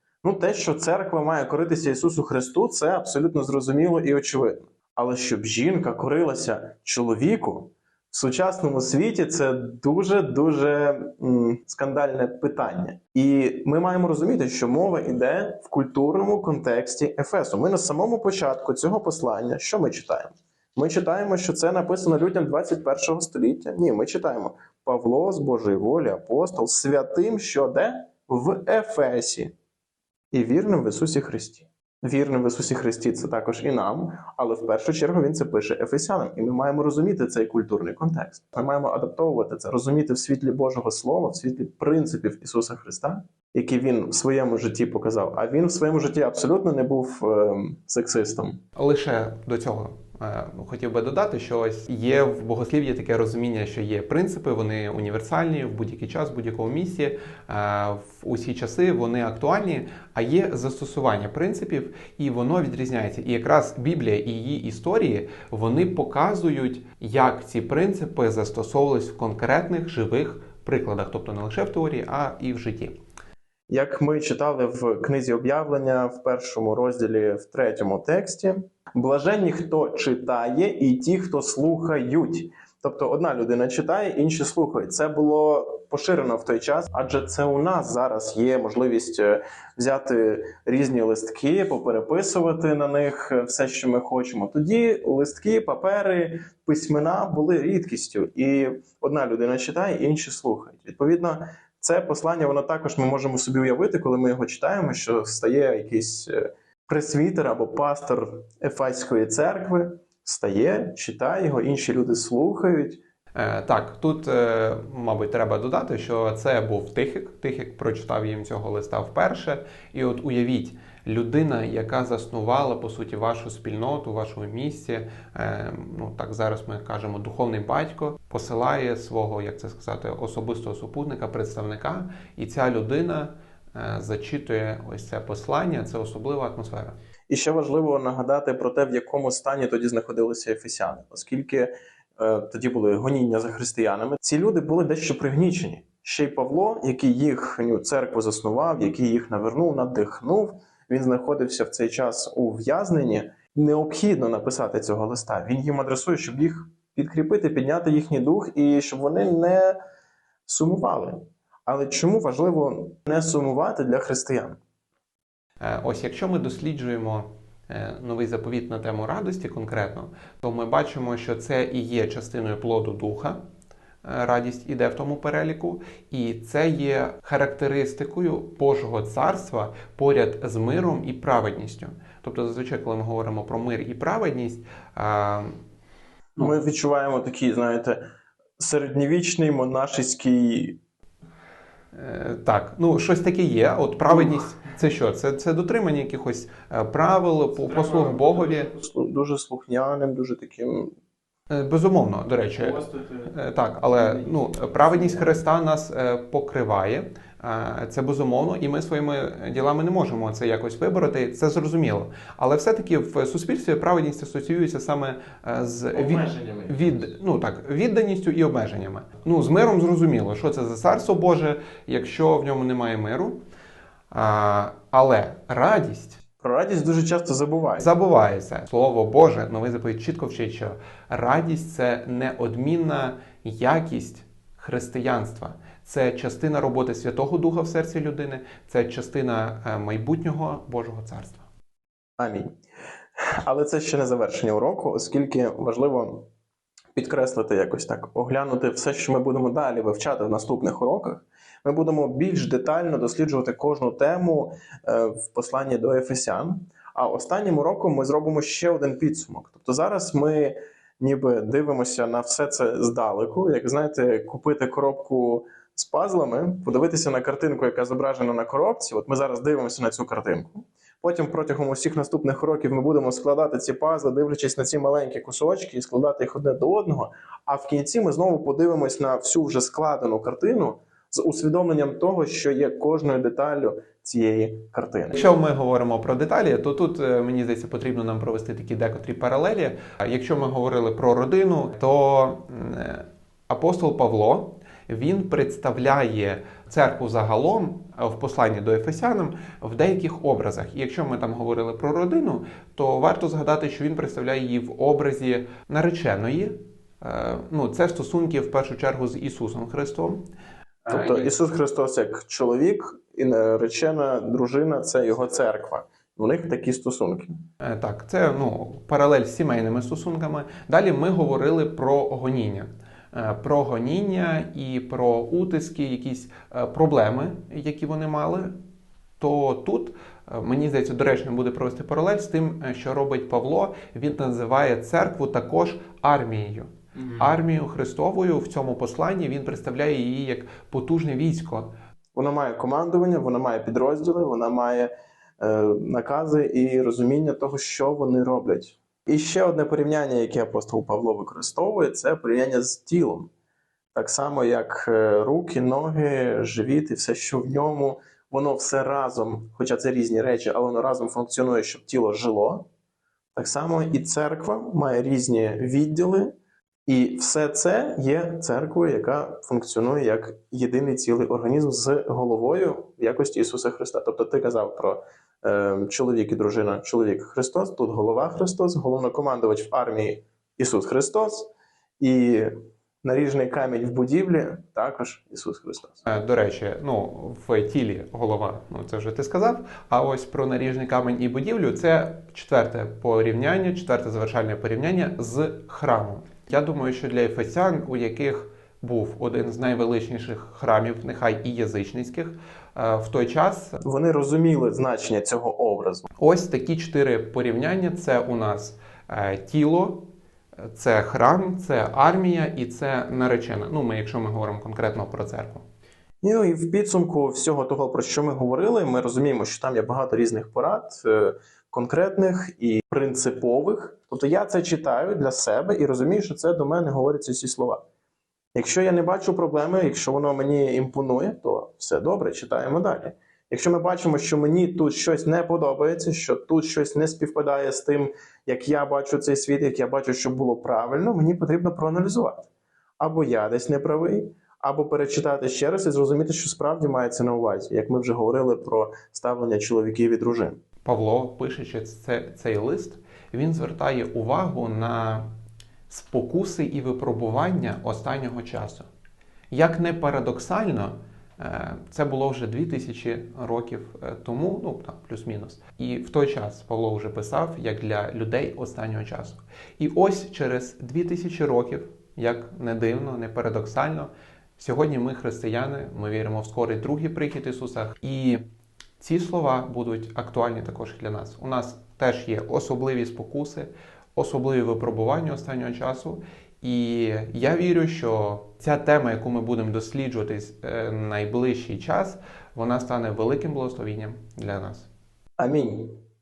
Ну, те, що церква має коритися Ісусу Христу, це абсолютно зрозуміло і очевидно. Але щоб жінка корилася чоловіку в сучасному світі, це дуже дуже м, скандальне питання. І ми маємо розуміти, що мова йде в культурному контексті Ефесу. Ми на самому початку цього послання, що ми читаємо? Ми читаємо, що це написано людям 21 століття. Ні, ми читаємо Павло з Божої волі, апостол, святим, що де в Ефесі, і вірним в Ісусі Христі. Вірним в Ісусі Христі це також і нам, але в першу чергу він це пише Ефесянам, і ми маємо розуміти цей культурний контекст. Ми маємо адаптовувати це, розуміти в світлі Божого Слова, в світлі принципів Ісуса Христа, які він в своєму житті показав. А він в своєму житті абсолютно не був ем, сексистом. Лише до цього е, хотів би додати, що ось є в богослів'ї таке розуміння, що є принципи, вони універсальні в будь-який час, в будь-якому місці, е, в усі часи вони актуальні, а є застосування принципів, і воно відрізняється. І якраз Біблія і її історії вони показують, як ці принципи застосовувались в конкретних живих прикладах, тобто не лише в теорії, а і в житті. Як ми читали в книзі об'явлення в першому розділі в третьому тексті, блаженні, хто читає, і ті, хто слухають. Тобто одна людина читає, інші слухають. Це було поширено в той час, адже це у нас зараз є можливість е, взяти різні листки, попереписувати на них е, все, що ми хочемо. Тоді листки, папери, письмена були рідкістю, і одна людина читає, інші слухають. Відповідно, це послання воно також ми можемо собі уявити, коли ми його читаємо, що стає якийсь е, пресвітер або пастор Ефайської церкви, стає, читає його, інші люди слухають. Е, Так, тут, е, мабуть, треба додати, що це був Тихик. Тихик прочитав їм цього листа вперше. І от уявіть, людина, яка заснувала по суті вашу спільноту, вашому місці, ну так зараз ми кажемо, духовний батько посилає свого, як це сказати, особистого супутника, представника, і ця людина е, зачитує ось це послання. Це особлива атмосфера. І ще важливо нагадати про те, в якому стані тоді знаходилися ефесяни, оскільки е, тоді були гоніння за християнами. Ці люди були дещо пригнічені. Ще й Павло, який їхню церкву заснував, який їх навернув, надихнув. Він знаходився в цей час у в'язненні. Необхідно написати цього листа. Він їм адресує, щоб їх підкріпити, підняти їхній дух і щоб вони не сумували. Але чому важливо не сумувати для християн? Е, Ось якщо ми досліджуємо е, новий заповіт на тему радості конкретно, то ми бачимо, що це і є частиною плоду духа. е, Радість іде в тому переліку, і це є характеристикою Божого царства поряд з миром і праведністю. Тобто, зазвичай, коли ми говоримо про мир і праведність. Ми відчуваємо такий, знаєте, середньовічний монашеський. е, так, ну щось таке є. От праведність це що? Це, це дотримання якихось е, правил, по- послуг Богові. слу- дуже слухняним, дуже таким. Е, Безумовно, до речі, Так, але ну праведність Христа нас покриває. Це безумовно, і ми своїми ділами не можемо це якось вибороти. Це зрозуміло. Але все-таки в суспільстві праведність асоціюється саме е, з від, Обмеженнями. від ну так відданістю і обмеженнями. Ну з миром зрозуміло, що це за царство Боже, якщо в ньому немає миру. А, але радість Про радість дуже часто забувають. Забувається слово Боже, новий заповідь чітко вчить, що радість це неодмінна якість християнства. Це частина роботи Святого Духа в серці людини, це частина е, майбутнього Божого царства. Амінь. Але це ще не завершення уроку, оскільки важливо підкреслити якось так, оглянути все, що ми будемо далі вивчати в наступних уроках. Ми будемо більш детально досліджувати кожну тему е, в посланні до Ефесян. А останнім уроком ми зробимо ще один підсумок. Тобто зараз ми ніби дивимося на все це здалеку. Як знаєте, купити коробку з пазлами, подивитися на картинку, яка зображена на коробці. От ми зараз дивимося на цю картинку. Потім протягом усіх наступних років ми будемо складати ці пазли, дивлячись на ці маленькі кусочки і складати їх одне до одного. А в кінці ми знову подивимось на всю вже складену картину з усвідомленням того, що є кожною деталлю цієї картини. Якщо ми говоримо про деталі, то тут е, мені здається потрібно нам провести такі декотрі паралелі. Якщо ми говорили про родину, то е, апостол Павло він представляє церкву загалом е, в посланні до Ефесянам в деяких образах. І якщо ми там говорили про родину, то варто згадати, що він представляє її в образі нареченої. Е, Ну, це стосунки в першу чергу з Ісусом Христом. Е, Тобто Ісус Христос як чоловік і наречена дружина це його церква. У них такі стосунки. Е, Так, це ну, паралель з сімейними стосунками. Далі ми говорили про гоніння. Е, Про гоніння і про утиски, якісь е, проблеми, які вони мали. То тут, е, мені здається, доречно буде провести паралель з тим, що робить Павло. Він називає церкву також армією. Армію Христовою в цьому посланні він представляє її як потужне військо. Вона має командування, вона має підрозділи, вона має е, накази і розуміння того, що вони роблять. І ще одне порівняння, яке апостол Павло використовує, це порівняння з тілом. Так само, як е, руки, ноги, живіт і все, що в ньому, воно все разом, хоча це різні речі, але воно разом функціонує, щоб тіло жило. Так само і церква має різні відділи, і все це є церквою, яка функціонує як єдиний цілий організм з головою в якості Ісуса Христа. Тобто ти казав про чоловік і дружина, чоловік Христос, тут голова Христос, головнокомандувач в армії Ісус Христос, і наріжний камінь в будівлі також Ісус Христос. Е, До речі, ну в тілі голова, ну це вже ти сказав. А ось про наріжний камінь і будівлю це четверте порівняння, четверте завершальне порівняння з храмом. Я думаю, що для ефесян, у яких був один з найвеличніших храмів, нехай і язичницьких, е, в той час Вони розуміли значення цього образу. ось такі чотири порівняння: це у нас е, тіло. Це храм, це армія і це наречена. Ну, ми, якщо ми говоримо конкретно про церкву. Ну і в підсумку всього того, про що ми говорили, ми розуміємо, що там є багато різних порад, е, конкретних і принципових. Тобто я це читаю для себе і розумію, що це до мене говоряться ці слова. Якщо я не бачу проблеми, якщо воно мені імпонує, то все добре, читаємо далі. Якщо ми бачимо, що мені тут щось не подобається, що тут щось не співпадає з тим, як я бачу цей світ, як я бачу, що було правильно, мені потрібно проаналізувати. Або я десь не правий, або перечитати ще раз і зрозуміти, що справді мається на увазі, як ми вже говорили про ставлення чоловіків і дружин. Павло, пишучи це, цей лист, він звертає увагу на спокуси і випробування останнього часу. Як не парадоксально, е, це було вже 2000 років е, тому, ну там плюс-мінус. І в той час Павло вже писав як для людей останнього часу. І ось через 2000 років, як не дивно, не парадоксально, сьогодні ми, християни, ми віримо в скорий другий прихід Ісуса. І ці слова будуть актуальні також для нас. У нас теж є особливі спокуси, особливі випробування останнього часу. І я вірю, що ця тема, яку ми будемо досліджувати е, найближчий час, вона стане великим благословінням для нас. Амінь.